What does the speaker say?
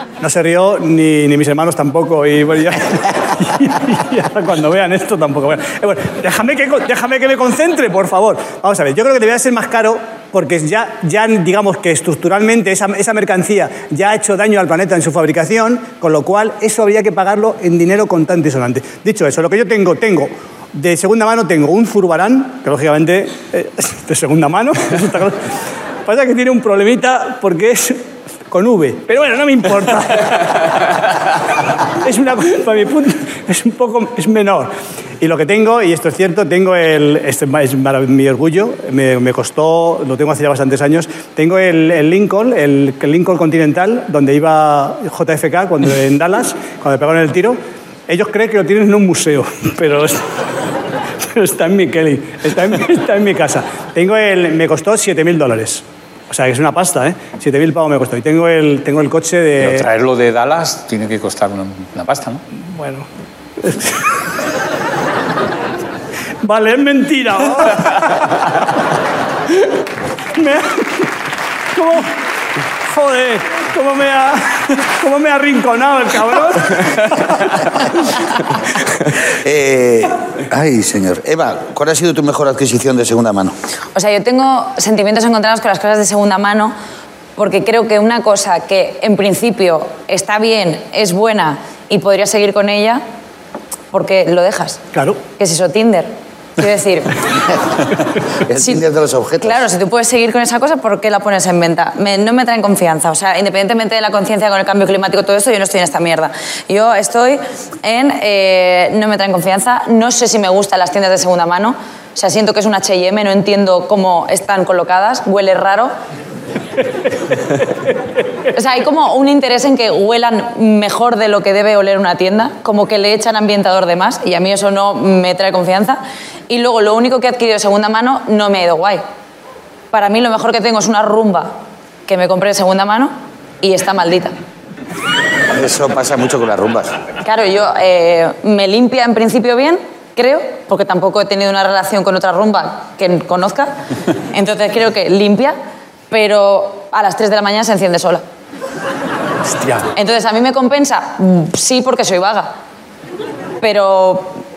No se rió ni, ni mis hermanos tampoco. Y bueno, ya, y ahora cuando vean esto tampoco. Bueno, eh, bueno, déjame, que, con- déjame que me concentre, por favor. Vamos a ver, yo creo que debería ser más caro porque ya, ya digamos que estructuralmente esa, esa mercancía ya ha hecho daño al planeta en su fabricación, con lo cual eso habría que pagarlo en dinero contante y sonante. Dicho eso, lo que yo tengo, tengo. De segunda mano tengo un Zurbarán, que lógicamente eh, es de segunda mano. eso está claro. Pasa que tiene un problemita porque es con V. Pero bueno, no me importa. es una cosa, para mi punto, es un poco es menor. Y lo que tengo, y esto es cierto, tengo el. Este es ma- es marav- mi orgullo, me, me costó, lo tengo hace ya bastantes años. Tengo el, el Lincoln, el, el Lincoln Continental, donde iba JFK cuando, en Dallas, cuando le pegaron el tiro. Ellos creen que lo tienen en un museo, pero. es- pero está en mi Kelly, está en, está en mi casa. Tengo el, me costó 7.000 dólares. O sea, que es una pasta, ¿eh? 7.000 pavos me costó. Y tengo el, tengo el coche Eh. Pero de... traerlo de Dallas tiene que costar una, una pasta, ¿no? Bueno, Vale, es mentira. Me ha- ¿Cómo? Joder, ¿cómo me ha, cómo me ha arrinconado el cabrón? Eh, ay, señor. Eva, ¿cuál ha sido tu mejor adquisición de segunda mano? O sea, yo tengo sentimientos encontrados con las cosas de segunda mano porque creo que una cosa que en principio está bien, es buena y podrías seguir con ella, porque lo dejas. Claro. ¿Qué es eso? Tinder. Quiero decir, El Sí. Tinder de los objetos. claro, si tú puedes seguir con esa cosa, ¿por qué la pones en venta? Me- no me traen confianza. O sea, independientemente de la conciencia con el cambio climático, todo eso, yo no estoy en esta mierda. Yo estoy en... eh, no me traen confianza. No sé si me gustan las tiendas de segunda mano. O sea, siento que es un H&M, no entiendo cómo están colocadas. Huele raro. O sea, hay como un interés en que huelan mejor de lo que debe oler una tienda, como que le echan ambientador de más, y a mí eso no me trae confianza. Y luego, lo único que he adquirido de segunda mano no me ha ido guay. Para mí, lo mejor que tengo es una rumba que me compré de segunda mano y está maldita. Eso pasa mucho con las rumbas. Claro, yo eh, me limpia en principio bien, creo, porque tampoco he tenido una relación con otra rumba que conozca. Entonces creo que limpia, pero a las 3 de la mañana se enciende sola. Entonces a mí me compensa, Mm, sí, porque soy vaga, pero